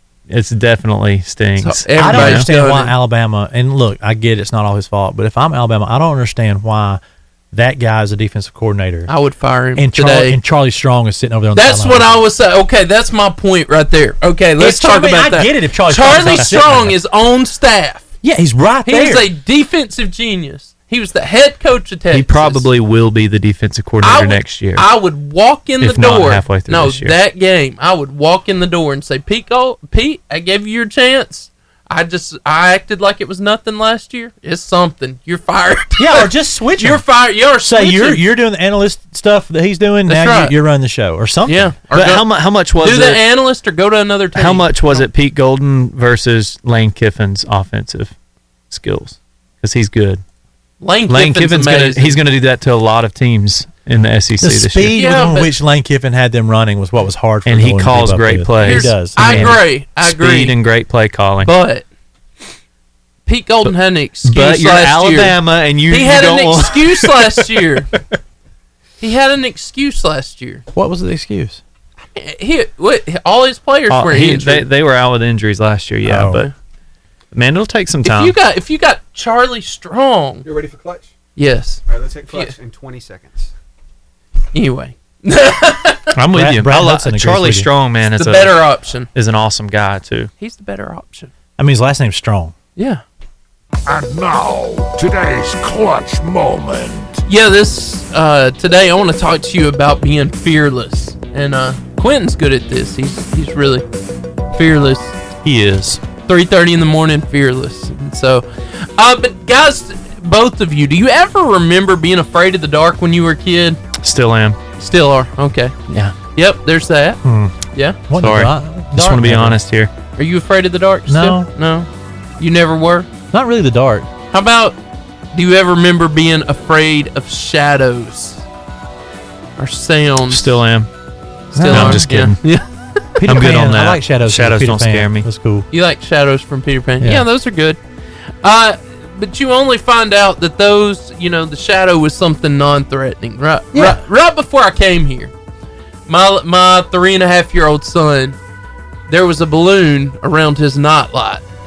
it's definitely stings. I don't You know? understand why Alabama. And look, I get it's not all his fault, but if I'm Alabama, I don't understand why that guy is a defensive coordinator. I would fire him and Charlie, today. and Charlie Strong is sitting over there. On That's the what I was saying. Okay, that's my point right there. Okay, let's It's- I talk mean, about I that. get it if Charlie Strong's not sitting Strong there. is on staff. Yeah, he's right He there. is a defensive genius. He was the head coach of Texas. He probably will be the defensive coordinator I would- next year. I would walk in If the not door halfway through No, this year. that game, I would walk in the door and say, "Pico, Pete, I gave you your chance. I just I acted like it was nothing last year. It's something. You're fired. Yeah, or just switch. You're fired. You're Say you're switching. you're doing the analyst stuff that he's doing. That's now right. you, you run the show or something. Yeah. But how mu- how much was do the it? analyst or go to another team? How much was it Pete Golden versus Lane Kiffin's offensive skills? Because he's good. Lane Kiffin's Kiffin's gonna amazing. he's gonna do that to a lot of teams in the SEC The this speed year. with which Lane Kiffin had them running was what was hard for and he Nolan to keep calls up great with. plays. He does. I agree. I speed agree. and great play calling. But Pete Golden had an excuse but you're last Alabama year. and you- he you had don't an want- excuse last year. He had an excuse last year. What was the excuse? He what, all his players Oh, were he- injured. they, they were out with injuries last year, yeah. Oh. But man, it'll take some if time. you got if you got Charlie Strong, You're ready for clutch? yes. All right, let's take clutch in 20 seconds. Anyway, I'm with Brad- you. Brad I lo- Hudson agrees Charlie with you. Strong, man, He's is the a better option. Is an awesome guy too. he's the better option. I mean, his last name's Strong. Yeah. And now, today's clutch moment. Yeah, this uh, today I want to talk to you about being fearless, and uh, Quentin's good at this. He's he's really fearless. He is. Three thirty in the morning, fearless. And so, uh, but guys, both of you, do you ever remember being afraid of the dark when you were a kid? Still am. Still are. Okay. Yeah. Yep. There's that. Hmm. Yeah. What Sorry. dark- Just want to be dark- honest here. Are you afraid of the dark? No. Still? No. You never were. Not really the dark. How about? Do you ever remember being afraid of shadows or sounds? Still am. Still no, I'm are, just yeah. kidding. Yeah. I'm good on that. I like shadows. Shadows Peter don't Pan. scare me. That's cool. You like shadows from Peter Pan. Yeah, Yeah. those are good. Uh, but you only find out that those, you know, the shadow was something non-threatening. Right, right, right before I came here, my my three and a half year old son, there was a balloon around his nightlight,